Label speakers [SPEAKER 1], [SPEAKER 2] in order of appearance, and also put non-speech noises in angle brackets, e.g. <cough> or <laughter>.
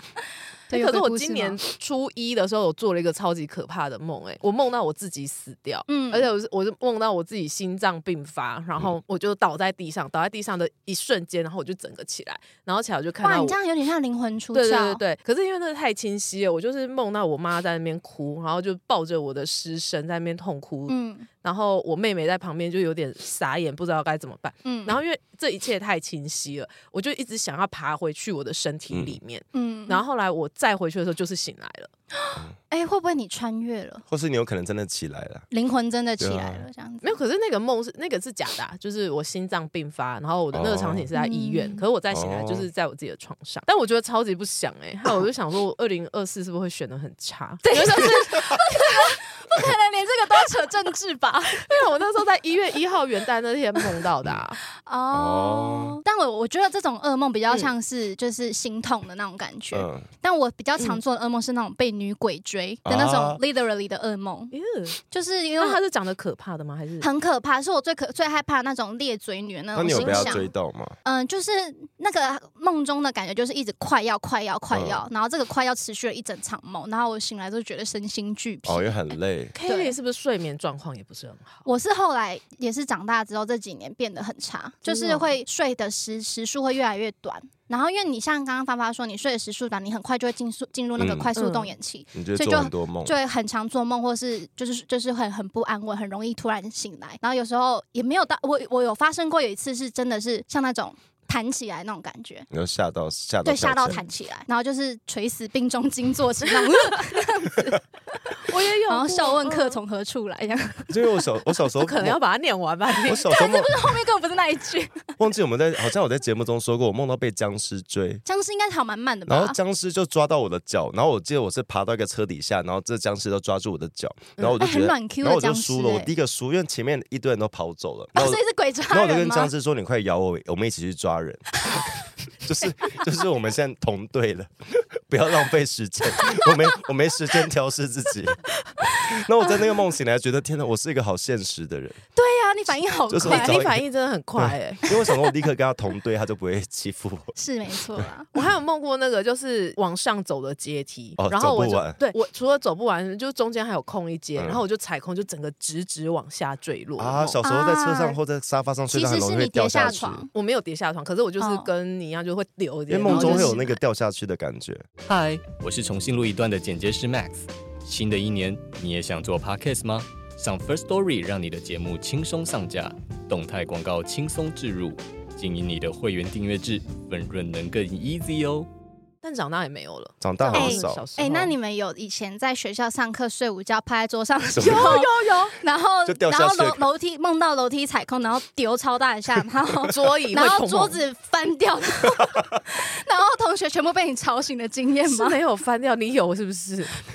[SPEAKER 1] 对，有
[SPEAKER 2] 可是
[SPEAKER 1] 鬼
[SPEAKER 2] 我
[SPEAKER 1] 故事
[SPEAKER 2] 今年
[SPEAKER 1] 吗
[SPEAKER 2] 初一的时候，有做了一个超级可怕的梦，哎，我梦到我自己死掉，
[SPEAKER 1] 嗯
[SPEAKER 2] 而且我是我是梦到我自己心脏病发，然后我就倒在地上，倒在地上的一瞬间，然后我就整个起来，然后起来我就看
[SPEAKER 1] 哇，
[SPEAKER 2] 到
[SPEAKER 1] 你
[SPEAKER 2] 我
[SPEAKER 1] 这。样有点像灵魂出
[SPEAKER 2] 对对
[SPEAKER 1] 窍。
[SPEAKER 2] 对对，可是因为那个太清晰了，我就是梦到我妈在那边哭，然后就抱着我的尸身在那边痛哭，
[SPEAKER 1] 嗯
[SPEAKER 2] 然后我妹妹在旁边就有点傻眼，不知道该怎么办。
[SPEAKER 1] 嗯，
[SPEAKER 2] 然后因为这一切太清晰了，我就一直想要爬回去我的身体里面。
[SPEAKER 1] 嗯，
[SPEAKER 2] 然
[SPEAKER 1] 后
[SPEAKER 2] 后后来我再回去的时候，就是醒来了。
[SPEAKER 1] 哎、会不会你穿越了，
[SPEAKER 3] 或是你有可能真的起来了。
[SPEAKER 1] 灵魂真的起
[SPEAKER 3] 对啊
[SPEAKER 1] 来了这样子？
[SPEAKER 2] 没有，可是那个梦是那个是假的啊、就是我心脏病发，然后我的那个场景是在医院，
[SPEAKER 1] 哦
[SPEAKER 2] 可是我再醒来就是在我自己的床上。但我觉得超级不想哎、欸，害我就想说，我二零二四是不是会选的很差？对，因为上次
[SPEAKER 1] 不可能连这个都扯政治 <laughs> 吧？
[SPEAKER 2] 因啊为我那时候在一月一号元旦那天梦到的、啊，
[SPEAKER 1] 哦，但我我觉得这种噩梦比较像是就是心痛的那种感觉，
[SPEAKER 3] 嗯，
[SPEAKER 1] 但我比较常做的噩梦是那种被女鬼追的那
[SPEAKER 3] 啊
[SPEAKER 1] 种 literally 的噩梦，
[SPEAKER 2] 耶
[SPEAKER 1] 就是因为
[SPEAKER 2] 那他是长得可怕的吗？还是
[SPEAKER 1] 很可怕，是我最可最害怕那种裂嘴女的那
[SPEAKER 3] 那
[SPEAKER 1] 种
[SPEAKER 3] 你有
[SPEAKER 1] 形
[SPEAKER 3] 被他
[SPEAKER 1] 象。
[SPEAKER 3] 追到吗？
[SPEAKER 1] 嗯，就是那个梦中的感觉，就是一直快要快要快要，
[SPEAKER 3] 嗯
[SPEAKER 1] 然后这个快要持续了一整场梦，然后我醒来就觉得身心俱疲。
[SPEAKER 3] 哦，也很累。
[SPEAKER 2] Kelly 是不是睡眠状况也不是很好？
[SPEAKER 1] 我是后来也是长大之后这几年变得很差，就
[SPEAKER 2] 真的
[SPEAKER 1] 是
[SPEAKER 2] 哦
[SPEAKER 1] 会睡的时时数会越来越短。然后因为你像刚刚发发说，你睡的时数短，你很快就会进入进入那个
[SPEAKER 3] 嗯哦
[SPEAKER 1] 快速
[SPEAKER 2] 嗯
[SPEAKER 1] 动眼期，
[SPEAKER 3] 你觉得
[SPEAKER 1] 所以
[SPEAKER 3] 做
[SPEAKER 1] 就
[SPEAKER 3] 很多梦，
[SPEAKER 1] 就会很常做梦，或是就是就是很很不安稳，很容易突然醒来。然后有时候也没有到我我有发生过有一次是真的是像那种弹起来那种感觉。
[SPEAKER 3] 你就吓到吓到
[SPEAKER 1] 对，
[SPEAKER 3] 跳
[SPEAKER 1] 吓到
[SPEAKER 3] 起来
[SPEAKER 1] 弹起来，然后就是垂死病中惊坐 <laughs> 起那种，
[SPEAKER 2] 我也有
[SPEAKER 1] 然后笑问客
[SPEAKER 2] 客从。
[SPEAKER 1] 从何处来这样。
[SPEAKER 3] 因为我小我小时候
[SPEAKER 2] 我可能要把它念完吧。
[SPEAKER 3] 我小时候梦
[SPEAKER 1] <laughs> 后面根本不是那一句，
[SPEAKER 3] 忘记我们在好像我在节目中说过，我梦到被僵尸追。
[SPEAKER 1] 僵尸应该是好蛮慢的啊
[SPEAKER 3] 然后
[SPEAKER 1] 吧？
[SPEAKER 3] 僵尸就抓到我的脚，然后我记得我是爬到一个车底下，然后这僵尸都抓住我的脚，然后我就
[SPEAKER 1] 哎
[SPEAKER 3] 觉
[SPEAKER 1] 很
[SPEAKER 3] 得，
[SPEAKER 1] 软 Q
[SPEAKER 3] 然后
[SPEAKER 1] 的
[SPEAKER 3] 我就
[SPEAKER 1] 僵尸
[SPEAKER 3] 输了，我第
[SPEAKER 1] 欸，
[SPEAKER 3] 一个输，因为前面一堆人都跑走了，然
[SPEAKER 1] 哦，
[SPEAKER 3] 后我
[SPEAKER 1] 所以是鬼
[SPEAKER 3] 然后
[SPEAKER 1] 抓
[SPEAKER 3] 我就
[SPEAKER 1] 人
[SPEAKER 3] 跟僵
[SPEAKER 1] 吗？
[SPEAKER 3] 尸说：“你快咬我，我们一起去抓人。” <laughs> 就是就是我们现在同队了， <laughs> 不要浪费时间，我没我没时间调试自己。 <laughs> 那我在那个梦醒来，觉得天哪，我是一个好现实的人，
[SPEAKER 1] 对呀，你反应好
[SPEAKER 3] 就是
[SPEAKER 1] 快，
[SPEAKER 3] 找一
[SPEAKER 2] 你
[SPEAKER 3] 个
[SPEAKER 2] 反应真的很快哎、
[SPEAKER 3] 因为我想说我立刻跟他同队，他就不会欺负我。
[SPEAKER 1] 是没错啦。
[SPEAKER 2] 我还有梦过那个，就是往上走的阶梯，
[SPEAKER 3] 哦
[SPEAKER 2] 然后
[SPEAKER 3] 走
[SPEAKER 2] 我
[SPEAKER 3] 不
[SPEAKER 2] 就
[SPEAKER 3] 完
[SPEAKER 2] 对我除了走不完，就中间还有空一阶，
[SPEAKER 3] 嗯
[SPEAKER 2] 然后我就踩空，就整个直直往下坠落
[SPEAKER 3] 啊，
[SPEAKER 2] 然后
[SPEAKER 3] 小时候在车上
[SPEAKER 1] 啊
[SPEAKER 3] 或在沙发上睡
[SPEAKER 1] 其
[SPEAKER 3] 觉，
[SPEAKER 1] 实
[SPEAKER 3] 很容
[SPEAKER 1] 是
[SPEAKER 3] 易
[SPEAKER 1] 你
[SPEAKER 3] 会掉
[SPEAKER 1] 跌
[SPEAKER 3] 下
[SPEAKER 1] 下
[SPEAKER 3] 去，
[SPEAKER 1] 床，
[SPEAKER 2] 我没有跌下床，可是我就是
[SPEAKER 1] 哦
[SPEAKER 2] 跟你一样，就会流一
[SPEAKER 3] 因为
[SPEAKER 2] 点。
[SPEAKER 3] 梦中
[SPEAKER 2] 然
[SPEAKER 3] 会
[SPEAKER 2] 后就
[SPEAKER 3] 有那个掉下去的感觉。
[SPEAKER 4] 嗨，我是重新录一段的剪接师 Max。新的一年，你也想做 Podcast 吗？上 First Story 让你的节目轻松上架，动态广告轻松置入，经营你的会员订阅制，分润能更 easy 哦。
[SPEAKER 2] 但长大也没有了。
[SPEAKER 3] 长大
[SPEAKER 1] 哎
[SPEAKER 3] 好少
[SPEAKER 2] 小，时候
[SPEAKER 1] 哎、那你们有以前在学校上课睡午觉趴在桌上的时
[SPEAKER 3] 什么
[SPEAKER 1] 候，
[SPEAKER 2] 有有
[SPEAKER 1] <laughs> 然后
[SPEAKER 3] 就掉下
[SPEAKER 1] 然后
[SPEAKER 3] 去了
[SPEAKER 1] 楼楼梯梦到楼梯踩空，然后丢超大一下，然
[SPEAKER 3] <laughs>
[SPEAKER 1] 后
[SPEAKER 2] 桌椅会
[SPEAKER 1] 然后
[SPEAKER 2] 碰
[SPEAKER 1] 桌
[SPEAKER 2] 碰
[SPEAKER 1] 子翻掉， <laughs> 然后然后同学全部被你吵醒的经验
[SPEAKER 2] 是
[SPEAKER 1] 吗？
[SPEAKER 2] 没有翻掉，你有是不是？